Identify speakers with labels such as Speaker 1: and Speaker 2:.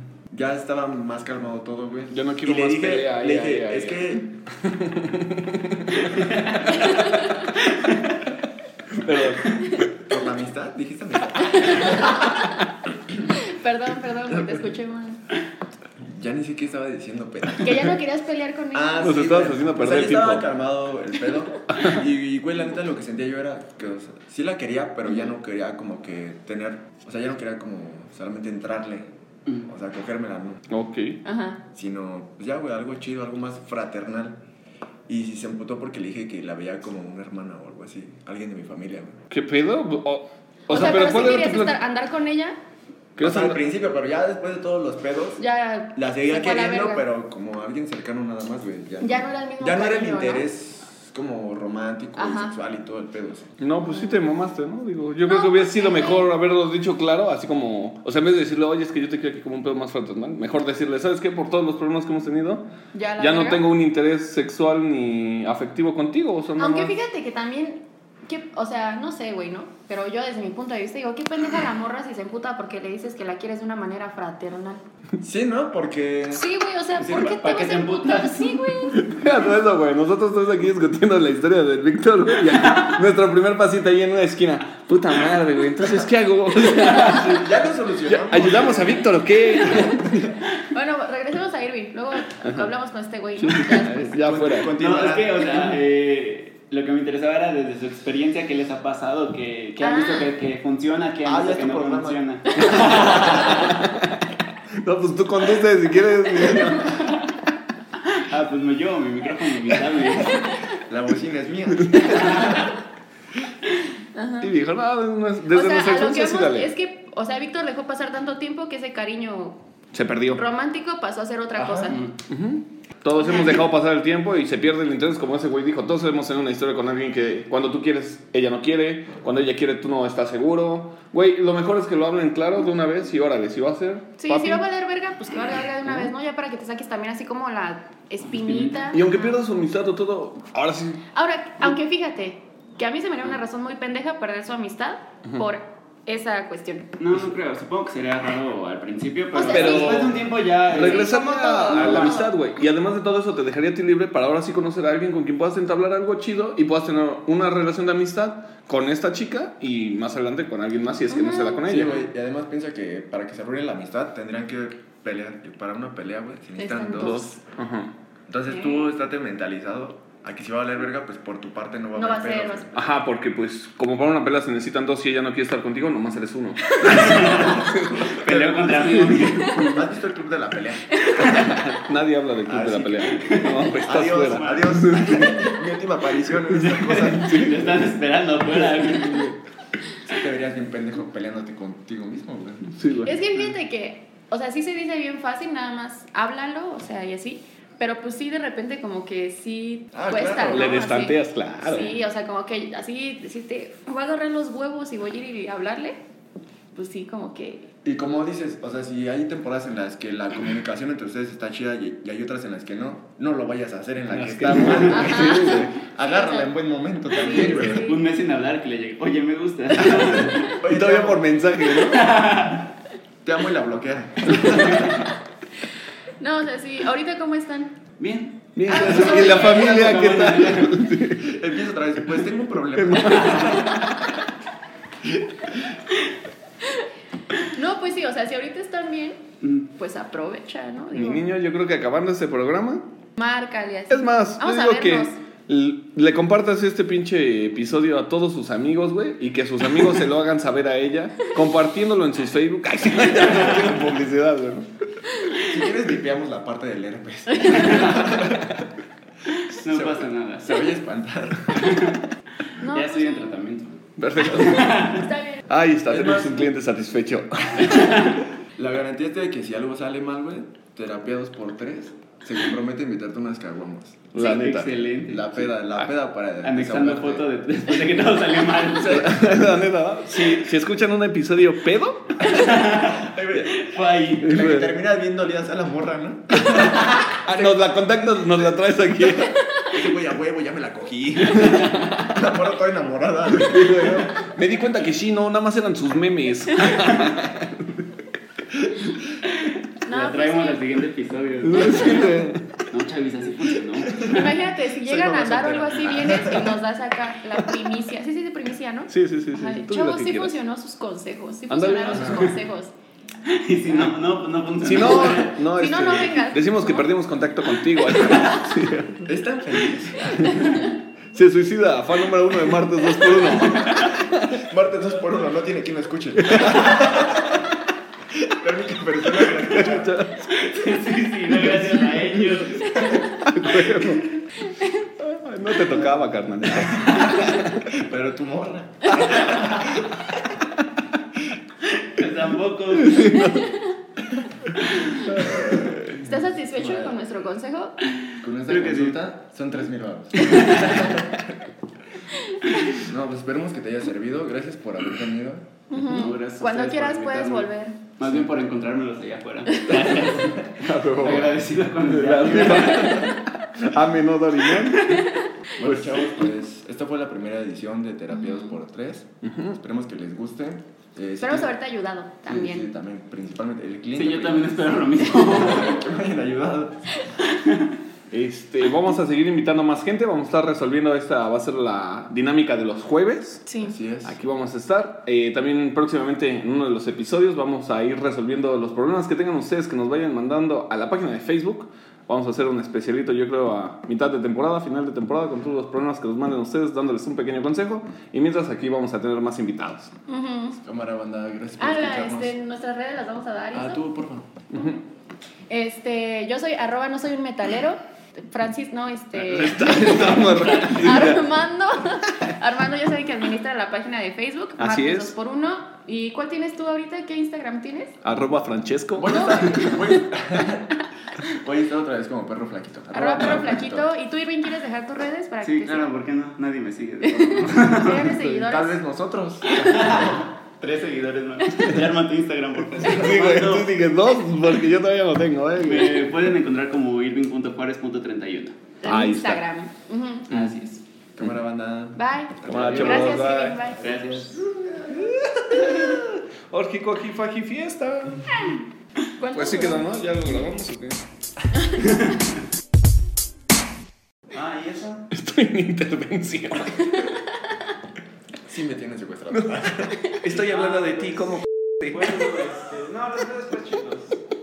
Speaker 1: Ya estaba más calmado todo, güey.
Speaker 2: Yo no quiero
Speaker 1: Y le
Speaker 2: más
Speaker 1: dije-
Speaker 2: pelea,
Speaker 1: Le
Speaker 2: ya,
Speaker 1: dije,
Speaker 2: ya,
Speaker 1: es
Speaker 2: ya".
Speaker 1: que
Speaker 2: Perdón.
Speaker 1: por la amistad, dijiste amistad.
Speaker 3: Perdón, perdón, güey, te escuché mal.
Speaker 1: Ya ni sé qué estaba diciendo, pedo.
Speaker 3: Que ya no querías pelear con él.
Speaker 1: Ah,
Speaker 2: Nos
Speaker 1: sí,
Speaker 2: estabas
Speaker 1: güey.
Speaker 2: haciendo
Speaker 1: O sea,
Speaker 2: perder
Speaker 1: ya estaba
Speaker 2: tiempo.
Speaker 1: calmado el pedo. Y, y, güey, la neta lo que sentía yo era que, o sea, sí la quería, pero ya no quería como que tener, o sea, ya no quería como solamente entrarle,
Speaker 4: Mm.
Speaker 1: o sea, cogérmela, ¿no?
Speaker 2: Ok.
Speaker 3: Ajá.
Speaker 1: Sino, pues ya, güey, algo chido, algo más fraternal. Y se emputó porque le dije que la veía como una hermana o algo así, alguien de mi familia, güey.
Speaker 2: ¿Qué pedo? O, o
Speaker 3: O, sea, pero,
Speaker 2: ¿cuál era
Speaker 3: sí querías
Speaker 2: tu plan?
Speaker 3: estar- andar con ella,
Speaker 1: O
Speaker 2: ¿Querías
Speaker 1: sea, al
Speaker 2: andar-
Speaker 1: principio, pero ya después de todos los pedos,
Speaker 3: ya.
Speaker 1: la seguía
Speaker 3: se fue a la
Speaker 1: queriendo,
Speaker 3: verga.
Speaker 1: pero como alguien cercano nada más, güey. Ya,
Speaker 3: Ya no era el mismo
Speaker 1: Ya no era el
Speaker 3: cariño, ¿no?
Speaker 1: interés como romántico y
Speaker 3: Ajá.
Speaker 1: sexual y todo el pedo, o sea.
Speaker 2: No, pues sí te mamaste, ¿no? Digo, yo creo
Speaker 3: No,
Speaker 2: que hubiera
Speaker 3: pues
Speaker 2: sido
Speaker 3: sí.
Speaker 2: mejor haberlo dicho claro, así como, o sea, en vez de decirle, oye, es que yo te quiero aquí como un pedo más fraternal, mejor decirle, ¿sabes qué? Por todos los problemas que hemos tenido,
Speaker 3: Ya, la
Speaker 2: ya no
Speaker 3: verga.
Speaker 2: tengo un interés sexual ni afectivo contigo, o sea, nada
Speaker 3: Aunque
Speaker 2: más-
Speaker 3: fíjate que también, que, o sea, no sé, güey, ¿no? Pero yo desde mi punto de vista digo, qué pendeja la morra si se emputa porque le dices que la quieres de una manera fraternal.
Speaker 1: Sí, ¿no? Porque.
Speaker 3: Sí, güey, o sea,
Speaker 1: Sí,
Speaker 3: ¿por qué
Speaker 4: ¿para qué
Speaker 3: vas
Speaker 4: te
Speaker 3: a
Speaker 4: emputas?
Speaker 3: emputar? Sí, güey.
Speaker 2: Fíjate eso, güey. Nosotros estamos aquí discutiendo la historia del Víctor, güey. y acá, Nuestro primer pasito ahí en una esquina. Puta madre, güey. Entonces, ¿qué hago? O sea,
Speaker 1: Ya lo
Speaker 2: ¿ya
Speaker 1: solucionamos.
Speaker 2: ¿Ayudamos a Víctor o qué?
Speaker 3: Bueno, regresemos a Irving, luego hablamos con este güey, ¿no? Ya después.
Speaker 2: Ya fuera.
Speaker 1: Continúa.
Speaker 4: No, es que, o sea, eh, lo que me interesaba era desde su experiencia qué les ha pasado, que, que han visto
Speaker 3: Ah.
Speaker 4: que, que funciona, que han
Speaker 1: Ah, ya
Speaker 4: visto
Speaker 1: es
Speaker 4: que
Speaker 1: tu
Speaker 4: no
Speaker 1: programa.
Speaker 4: funciona.
Speaker 2: No, pues tú conduces si quieres.
Speaker 4: Ah, pues me llevo mi micrófono invitable.
Speaker 1: La bocina es mía.
Speaker 2: Y dijo, no, no es-
Speaker 3: o
Speaker 2: desde
Speaker 3: sea,
Speaker 2: nuestra
Speaker 3: a lo que
Speaker 2: infancia sí,
Speaker 3: vamos
Speaker 2: dale.
Speaker 3: es que, o sea, Víctor dejó pasar tanto tiempo que ese cariño
Speaker 2: Se perdió.
Speaker 3: romántico pasó a ser otra
Speaker 1: Ajá.
Speaker 3: cosa.
Speaker 2: Ujú. Todos hemos dejado pasar el tiempo y se pierde el interés, como ese güey dijo. Todos hemos tenido una historia con alguien que cuando tú quieres, ella no quiere. Cuando ella quiere, tú no estás seguro. Güey, lo mejor es que lo hablen claro de una vez y órale, si va a ser.
Speaker 3: Sí,
Speaker 2: papi.
Speaker 3: si va a valer verga, pues que valga verga de una vez, ¿no? Ya para que te saques también así como la espinita.
Speaker 2: Y aunque
Speaker 3: Ajá.
Speaker 2: pierdas su amistad o todo, ahora sí.
Speaker 3: Ahora, aunque fíjate, que a mí se me da una razón muy pendeja perder su amistad por esa cuestión.
Speaker 4: No, no creo. Supongo que sería raro al principio, pero,
Speaker 3: O sea,
Speaker 2: Pero-
Speaker 4: después de un tiempo ya. eh,
Speaker 2: Regresamos
Speaker 3: como todo.
Speaker 2: a, a la amistad, güey. Y además de todo eso, te dejaría a ti libre para ahora sí conocer a alguien con quien puedas entablar algo chido y puedas tener una relación de amistad con esta chica y más adelante con alguien más si es que no se da con
Speaker 1: Sí,
Speaker 2: ella.
Speaker 1: güey. Y además piensa que para que se arruine la amistad tendrían que pelear. Y para una pelea, güey, se necesitan
Speaker 3: Están
Speaker 1: dos.
Speaker 3: dos.
Speaker 2: Ajá.
Speaker 1: Entonces tú estate mentalizado. Aquí si va a valer verga, pues por tu parte no va a
Speaker 3: No va a
Speaker 1: haber
Speaker 3: ser,
Speaker 1: pedos,
Speaker 3: no
Speaker 1: güey.
Speaker 2: Ajá, porque pues como para una pelea se necesitan dos y ella no quiere estar contigo, nomás eres uno.
Speaker 4: Peleó contra mí.
Speaker 1: ¿Has visto el club de la pelea?
Speaker 2: Nadie habla del club de la
Speaker 1: Así que-
Speaker 2: pelea. No, pues, estás
Speaker 1: adiós,
Speaker 2: fuera.
Speaker 1: adiós. Mi última aparición en esta cosa.
Speaker 4: Me están esperando afuera.
Speaker 1: Sí te verías bien pendejo peleándote contigo mismo, güey.
Speaker 2: Sí, güey.
Speaker 3: Es que fíjate que, o sea, sí se dice bien fácil, nada más háblalo, o sea, y así. Pero pues sí, de repente como que sí
Speaker 1: Ah,
Speaker 3: cuesta,
Speaker 1: claro.
Speaker 3: ¿no?
Speaker 2: Le
Speaker 3: Así.
Speaker 2: destanteas, claro.
Speaker 3: Sí, o sea, como que así, si te voy a agarrar los huevos y voy a ir y hablarle, pues sí, como que...
Speaker 1: Y como dices, o sea, si hay temporadas en las que la comunicación entre ustedes está chida y, y hay otras en las que no, no lo vayas a hacer en la
Speaker 4: Las
Speaker 1: que
Speaker 4: que
Speaker 1: está
Speaker 4: no.
Speaker 1: mal.
Speaker 3: Ajá.
Speaker 1: Sí, güey. Agárrala en buen momento también, güey.
Speaker 3: Sí.
Speaker 4: Un mes sin hablar que le llegue, oye, me gusta.
Speaker 1: Oye,
Speaker 2: Y todavía
Speaker 1: te
Speaker 2: por
Speaker 1: amo-
Speaker 2: mensaje, ¿no?
Speaker 1: Te amo y la bloquea.
Speaker 3: No, o sea, sí, ahorita cómo están.
Speaker 4: Bien.
Speaker 2: Bien,
Speaker 3: Ah,
Speaker 2: gracias.
Speaker 3: pues,
Speaker 2: ¿Y la
Speaker 3: oye,
Speaker 2: familia qué tal?
Speaker 1: Empieza otra vez, pues tengo un problema.
Speaker 3: No, pues sí, o sea, si ahorita están bien,
Speaker 4: Mm.
Speaker 3: pues aprovecha, ¿no?
Speaker 2: Mi
Speaker 3: Digo,
Speaker 2: niño, yo creo que acabando este programa.
Speaker 3: Márcale así.
Speaker 2: Es más,
Speaker 3: vamos
Speaker 2: yo
Speaker 3: a
Speaker 2: digo que
Speaker 3: vernos.
Speaker 2: l- le compartas este pinche episodio a todos sus amigos, güey, y que sus amigos se lo hagan saber a ella, compartiéndolo en sus Facebook. Ay, sí, no quiero publicidad, güey.
Speaker 1: Si quieres, limpiamos la parte del herpes.
Speaker 4: No
Speaker 1: Se-
Speaker 4: pasa nada.
Speaker 1: Se voy a espantar.
Speaker 3: No,
Speaker 4: ya
Speaker 3: pues
Speaker 4: estoy en
Speaker 3: sí,
Speaker 4: tratamiento.
Speaker 2: Perfecto.
Speaker 3: Está bien.
Speaker 2: Ahí está,
Speaker 1: Es
Speaker 2: tenemos
Speaker 1: más-
Speaker 2: un cliente satisfecho.
Speaker 1: La garantía es de que si algo sale mal, güey, terapia 2x3, se compromete a invitarte unas caguamas.
Speaker 2: La
Speaker 4: Sí,
Speaker 2: neta.
Speaker 4: Excelente.
Speaker 1: La peda, la peda para.
Speaker 4: Anexando
Speaker 1: desahogarte.
Speaker 4: foto de, después de que todo salió mal.
Speaker 2: La neta, ¿no? si, si escuchan un episodio pedo,
Speaker 1: Ay, güey,
Speaker 4: Fue ahí.
Speaker 1: La que terminas viendo olías a la morra, ¿no?
Speaker 2: ah, nos la contactas, nos la traes aquí.
Speaker 1: Ese güey a huevo, ya me la cogí. La morra toda enamorada. güey.
Speaker 2: Me di cuenta que sí, no, nada más eran sus memes.
Speaker 3: No,
Speaker 4: la
Speaker 3: pues
Speaker 4: traemos
Speaker 3: sí.
Speaker 4: al siguiente episodio. No, Chavis, así funcionó.
Speaker 3: Imagínate, si llegan a
Speaker 1: mamá
Speaker 3: andar o algo
Speaker 1: soltera.
Speaker 3: así, vienes y nos das acá la primicia. Sí, sí, de primicia, ¿no?
Speaker 2: Sí, sí, sí. sí.
Speaker 3: Ajá,
Speaker 2: Tú di lo
Speaker 3: Chavos,
Speaker 2: que
Speaker 3: sí
Speaker 2: quieras.
Speaker 3: funcionó sus consejos. Sí
Speaker 2: Ándale.
Speaker 3: funcionaron sus consejos.
Speaker 4: Y si no, no, no funcionó.
Speaker 2: Si no, no, este,
Speaker 3: Si no, no vengas.
Speaker 2: Decimos que perdimos contacto contigo. ¿eh?
Speaker 1: Es tan feliz.
Speaker 2: Se suicida, fan número uno de martes 2 por 1
Speaker 1: Martes 2x1, no tiene quien lo escuche. La única persona que la escucha.
Speaker 4: Sí, sí, no, gracias a ellos.
Speaker 2: No te tocaba, carnal.
Speaker 1: Pero tu morra.
Speaker 4: Pues tampoco.
Speaker 3: ¿Estás satisfecho
Speaker 1: Bueno.
Speaker 3: con nuestro consejo?
Speaker 1: Con esta
Speaker 4: Creo que
Speaker 1: consulta son 3 mil baros. No, pues esperemos que te haya servido. Gracias por haber venido.
Speaker 3: Ujú.
Speaker 4: No, gracias a
Speaker 3: Cuando
Speaker 4: ustedes
Speaker 3: quieras
Speaker 4: por
Speaker 3: puedes
Speaker 4: invitarme.
Speaker 3: volver.
Speaker 4: Más bien por encontrármelos allá afuera.
Speaker 2: Oh.
Speaker 4: Agradecido con el
Speaker 2: A menudo original.
Speaker 1: Bueno, chavos, pues esta fue la primera edición de Terapia 2x3. Esperemos que les guste. Eh, si
Speaker 3: Esperamos
Speaker 1: tienen-
Speaker 3: haberte ayudado
Speaker 1: Sí, Sí,
Speaker 3: también.
Speaker 1: también, principalmente el cliente.
Speaker 4: Sí, yo también espero lo mismo.
Speaker 1: espero que me hayan ayudado.
Speaker 2: Este, vamos a seguir invitando más gente. Vamos a estar resolviendo esta. Va a ser la dinámica de los jueves.
Speaker 3: Sí.
Speaker 1: Así es.
Speaker 2: Aquí vamos a estar. Eh, también próximamente en uno de los episodios vamos a ir resolviendo los problemas que tengan ustedes que nos vayan mandando a la página de Facebook. Vamos a hacer un especialito, yo creo, a mitad de temporada, final de temporada, con todos los problemas que nos manden ustedes, dándoles un pequeño consejo. Y mientras aquí vamos a tener más invitados.
Speaker 3: Ujú.
Speaker 1: Cámara banda, gracias por
Speaker 3: Ah, la-
Speaker 1: escucharnos.
Speaker 3: este, nuestras redes las vamos a dar. ¿y
Speaker 1: Ah,
Speaker 3: eso?
Speaker 1: tú, por favor.
Speaker 3: Este, yo soy arroba, no soy un metalero. Francis, no, este.
Speaker 2: Estamos
Speaker 3: Armando. Armando ya sabe que administra la página de Facebook.
Speaker 2: Así
Speaker 3: Martes
Speaker 2: es.
Speaker 3: dos por uno. ¿Y cuál tienes tú ahorita? ¿Qué Instagram tienes?
Speaker 2: Arroba Francesco.
Speaker 1: Voy a estar, voy a, voy a estar otra vez como perro flaquito.
Speaker 3: Arroba perro flaquito. ¿Y tú, Irving, quieres dejar tus redes para
Speaker 4: Sí,
Speaker 3: que
Speaker 4: claro, ¿por qué no? Nadie me sigue. de todos modos.
Speaker 3: te sigan- sean de
Speaker 1: Tal
Speaker 3: seguidores?
Speaker 1: vez nosotros.
Speaker 4: Tres seguidores más. Ya arma tu Instagram, por favor.
Speaker 2: Sí, güey, tú sigues dos, porque yo todavía lo tengo, eh, güey.
Speaker 4: Me pueden encontrar como irving.juárez.31.
Speaker 3: En
Speaker 2: Ahí está.
Speaker 3: Instagram. Ujú.
Speaker 4: Así es.
Speaker 1: Cámara banda.
Speaker 3: Bye.
Speaker 2: Cámara, chavos,
Speaker 3: Gracias,
Speaker 2: bye.
Speaker 3: Irving. Bye.
Speaker 4: Gracias.
Speaker 2: Orgi, coji, faji, fiesta.
Speaker 3: ¿Cuántos
Speaker 2: Pues sí quedó,
Speaker 3: son?
Speaker 2: ¿no? Ya lo grabamos, ¿o qué?
Speaker 4: Ah, ¿y eso?
Speaker 2: Estoy en intervención.
Speaker 1: Sí me tienes secuestrado.
Speaker 2: Estoy hablando de ti como
Speaker 4: Bueno, este, no, los después, chicos.